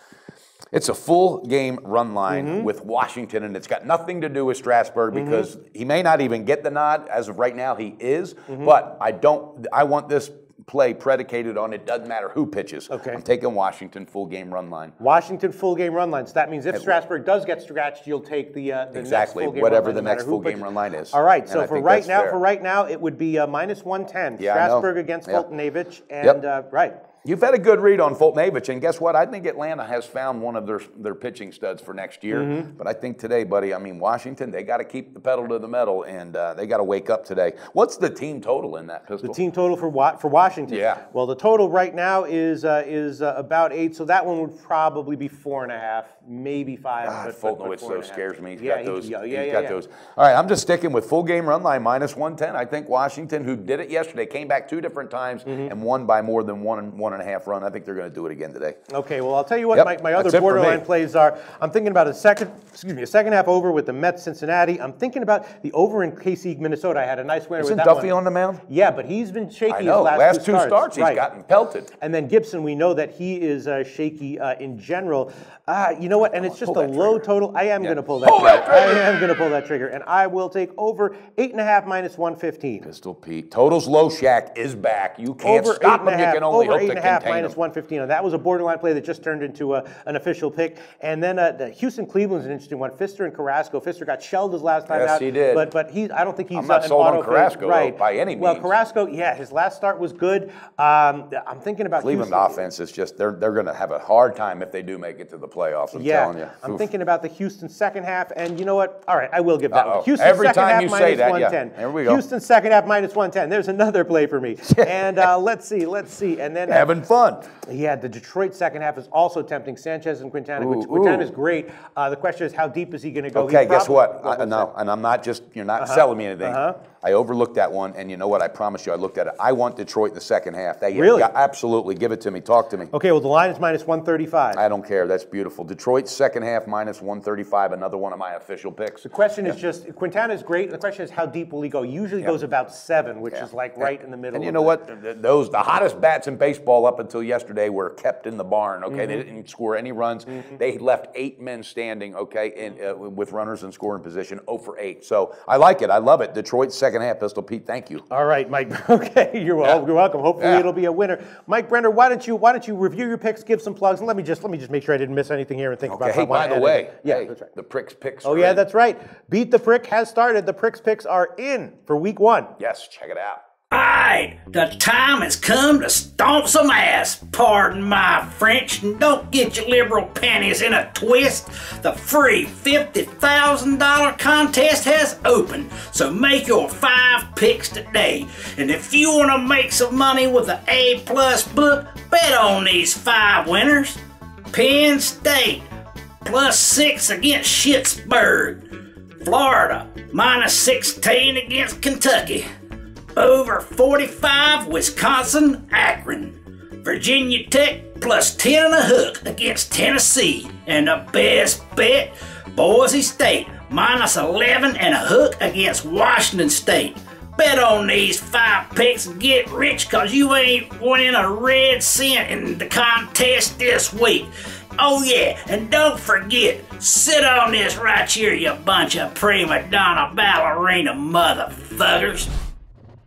It's a full game run line Mm-hmm. with Washington, and it's got nothing to do with Strasburg because he may not even get the nod. As of right now, he is. Mm-hmm. But I don't. I want this play predicated on it doesn't matter who pitches. Okay. I'm taking Washington full game run line. Washington full game run lines. That means if Strasburg does get scratched, you'll take the, uh, the Exactly, next full game whatever line, the no next full game run line is. All right. And So I for right now, fair. for right now, it would be uh, minus 110. Yeah, Strasburg against Yeah. Fulton Avich, and uh, right. You've had a good read on Foltynewicz, and guess what? I think Atlanta has found one of their their pitching studs for next year. Mm-hmm. But I think today, buddy, I mean Washington, they got to keep the pedal to the metal, and uh, they got to wake up today. What's the team total in that pistol? The team total for Wa- for Washington. Yeah. Well, the total right now is uh, is uh, about eight, so that one would probably be four and a half, maybe five. God, but, but, four so and a half. scares me. He's yeah, got those. He, yeah, yeah, he's yeah, got yeah. those. All right, I'm just sticking with full game run line minus 110. I think Washington, who did it yesterday, came back two different times Mm-hmm. and won by more than one and one and a half run. I think they're going to do it again today. Okay, well, I'll tell you what Yep, my, my other that's it for me. borderline plays are. I'm thinking about a second, excuse me, a second half over with the Mets Cincinnati. I'm thinking about the over in KC Minnesota. I had a nice winner Isn't with that Duffy one. on the mound? Yeah, but he's been shaky I know. last, Last two two starts. starts, he's right. gotten pelted. And then Gibson, we know that he is uh, shaky uh, in general. Uh, you know what? And it's just a low trigger. total. I am going to pull that Pull trigger. that trigger. I am going to pull that trigger. And I will take over eight and a half minus 115. Pistol Pete. Totals low shack is back. You can't over stop him. You can only hope to half contain 115. And that was a borderline play that just turned into a, an official pick. And then uh, the Houston Cleveland's an interesting one. Fister and Carrasco. Fister got shelled his last time Yes, out. he did. But but he, I don't think he's I'm not uh, sold on Carrasco, though, right by any means. Well. Carrasco, yeah, his last start was good. Um, I'm thinking about Cleveland Houston. offense is just they're they're going to have a hard time if they do make it to the playoffs. I'm Yeah, telling you. I'm Oof. thinking about the Houston second half, and you know what? All right, I will give that Uh-oh. one. Houston Every second time half you say minus that, yeah. 110. There we go. Houston second half minus 110. There's another play for me. and uh, let's see, let's see, and then having fun. Yeah, the Detroit second half is also tempting. Sanchez and Quintana. Ooh, Quintana is great. Uh, the question is, how deep is he going to go? Okay, He's guess what? I, no, and I'm not just you're not Uh-huh. selling me anything. I overlooked that one, and you know what? I promise you, I looked at it. I want Detroit in the second half. They, Really? yeah, absolutely. Give it to me. Talk to me. Okay, well, the line is minus 135. I don't care. That's beautiful. Detroit second half minus 135. Another one of my official picks. the question is just, Quintana is great. The question is, how deep will he go? Usually goes about seven, which is like right in the middle. And you of know the- what? Th- th- Those the hottest bats in baseball up until yesterday were kept in the barn. Okay, Mm-hmm. they didn't score any runs. They left eight men standing. Okay, in, uh, with runners in scoring position, 0 for 8. So I like it. I love it. Detroit second half. Pistol Pete. Thank you. All right, Mike. Okay, you're, wel- you're welcome. Hopefully, Yeah. it'll be a winner. Mike Brenner, why don't you why don't you review your picks, give some plugs, and let me just let me just make sure I didn't miss anything here and think about. Okay. if Hey, by the way, anything. yeah, hey, that's right. the pricks picks. Oh yeah, in. that's right. Beat the Prick has started. The Pricks picks are in for week one. Yes, check it out. Alright, the time has come to stomp some ass. Pardon my French, and don't get your liberal panties in a twist. The free $50,000 contest has opened, so make your five picks today. And if you want to make some money with the A plus book, bet on these five winners. Penn State, plus six against Schittsburg. Florida, minus 16 against Kentucky. Over 45, Wisconsin, Akron. Virginia Tech plus 10 and a hook against Tennessee. And the best bet, Boise State minus 11 and a hook against Washington State. Bet on these five picks and get rich cause you ain't winning a red cent in the contest this week. Oh yeah, and don't forget, sit on this right here, you bunch of prima donna ballerina motherfuckers.